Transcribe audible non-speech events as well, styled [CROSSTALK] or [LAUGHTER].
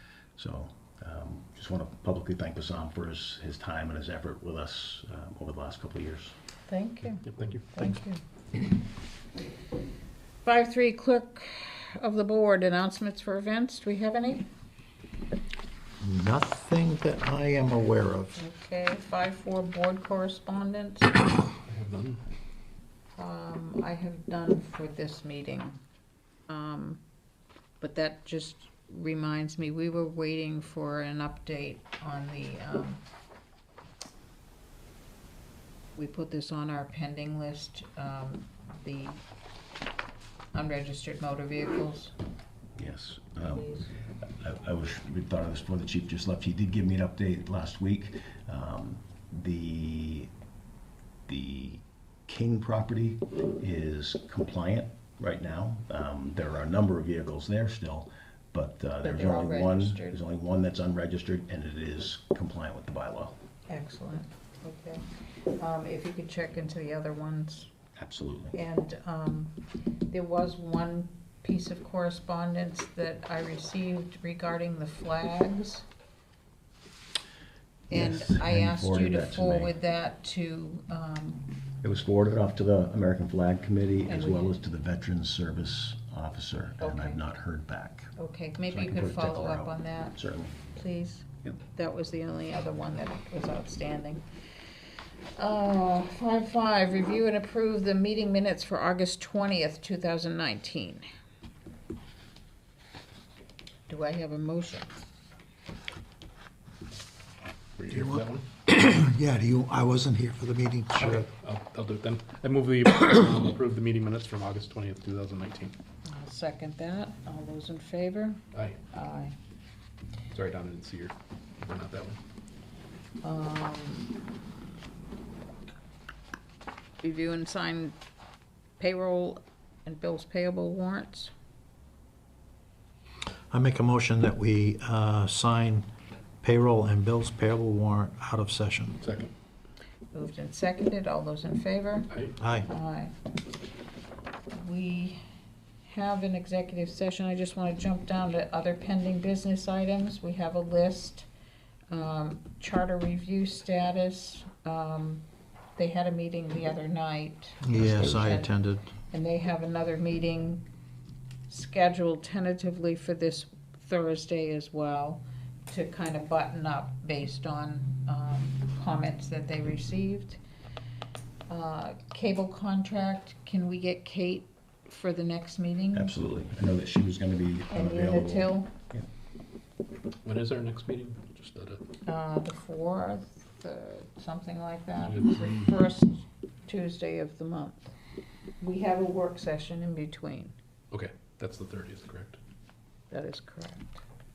So um, just want to publicly thank Bassam for his, his time and his effort with us um, over the last couple of years. Thank you, Thank you. thank you. Five, three, clerk of the board, announcements for events, do we have any? Nothing that I am aware of. Okay, five, four, board correspondence. Um, I have done for this meeting. Um, But that just reminds me, we were waiting for an update on the, um, we put this on our pending list, um, the unregistered motor vehicles. Yes. Um, I, I wish we thought of this before the chief just left. He did give me an update last week. Um, the the King property is compliant right now. Um, there are a number of vehicles there still, but uh, there's they're all only one. registered. There's only one that's unregistered, and it is compliant with the bylaw. Excellent, okay. Um, If you could check into the other ones. Absolutely. And um, there was one piece of correspondence that I received regarding the flags. And Yes, I and asked you forwarded to that to me. forward that to, um, It was forwarded off to the American Flag Committee And as we well did. as to the Veterans Service Officer, and Okay. I've not heard back. okay, maybe I you can could put a tickler follow up out. on that, Certainly. please? Yep. That was the only other one that was outstanding. Uh, Five, five, review and approve the meeting minutes for August twentieth, two thousand nineteen. Do I have a motion? Were you here for that one? Yeah, do you, I wasn't here for the meeting. Okay, I'll, I'll do it then. I move the, [COUGHS] approve the meeting minutes from August twentieth, two thousand nineteen. I'll second that. All those in favor? Aye. Aye. Sorry, Don, I didn't see your, or not that one. Review and sign payroll and bills payable warrants. I make a motion that we uh, sign payroll and bills payable warrant out of session. Second. Moved and seconded. All those in favor? Aye. Aye. Aye. We have an executive session. I just want to jump down to other pending business items. We have a list. Um, Charter review status. um, They had a meeting the other night. Yes, I And- attended. And they have another meeting scheduled tentatively for this Thursday as well to kind of button up based on um, comments that they received. Uh, Cable contract, can we get Kate for the next meeting? Absolutely. I know that she was going to be And unavailable. Unitil, When is our next meeting? Just at a, uh, the fourth, uh, something like that, Mhm. the first Tuesday of the month. We have a work session in between, okay, that's the thirtieth, correct? that is correct.